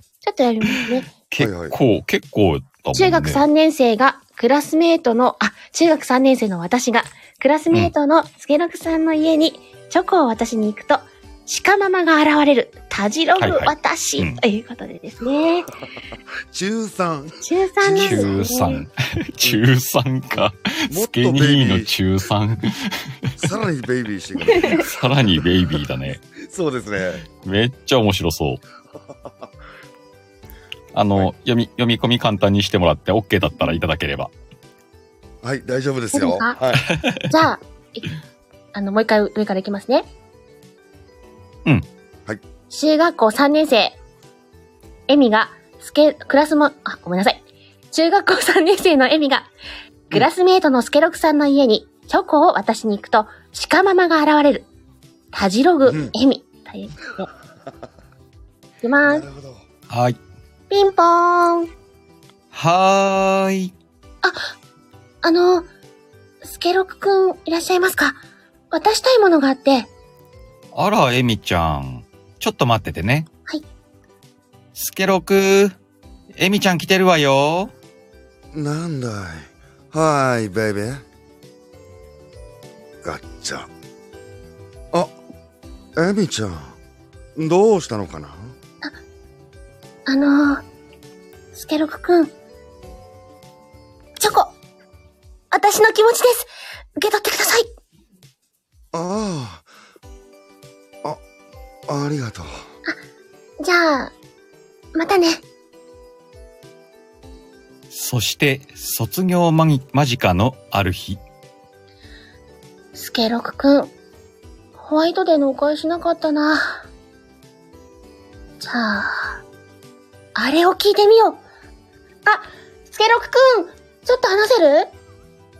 ちょっとやりますね。結構、はい結構だもんね。中学3年生が、クラスメートの、あ、中学3年生の私が、クラスメートのスケロクさんの家に、チョコを渡しに行くと、鹿ママが現れる、たじろぐはいはい私、うんということでですね。中三。中3です、ね。中3。中3か。もっスとケニベイビーのー中3。さらにベイビーしてくれる。 さらにベイビーだね。そうですね。めっちゃ面白 そう。あの、は読み、読み込み簡単にしてもらって OK だったらいただければ。はい、大丈夫です大丈よ。夫はい。じゃあ、いあの、もう一回上からいきますね。うん。はい。中学校3年生、エミが、スケ、クラスも、あ、ごめんなさい。中学校3年生のエミが、クラスメートのスケロクさんの家にチョコを渡しに行くと、鹿ママが現れる。たじろうんぐ、エミ。ということで。いきまなす。るほど。はい。ピンポーン。はーい。あの、スケロクくんいらっしゃいますか渡したいものがあって、あら、エミちゃん。ちょっと待っててね。はい。スケロク、エミちゃん来てるわよ。なんだい。はーい、ベイビー。ガッチャ。あ、エミちゃん。どうしたのかなあのー、スケロクくん。チョコ私の気持ちです受け取ってくださいああ。あ、ありがとう。じゃあ、またね。そして、卒業間ぎ間近のある日。スケロクくん。ホワイトデーのお返しなかったな。じゃあ、あれを聞いてみようあ、スケロクくんちょっと話せる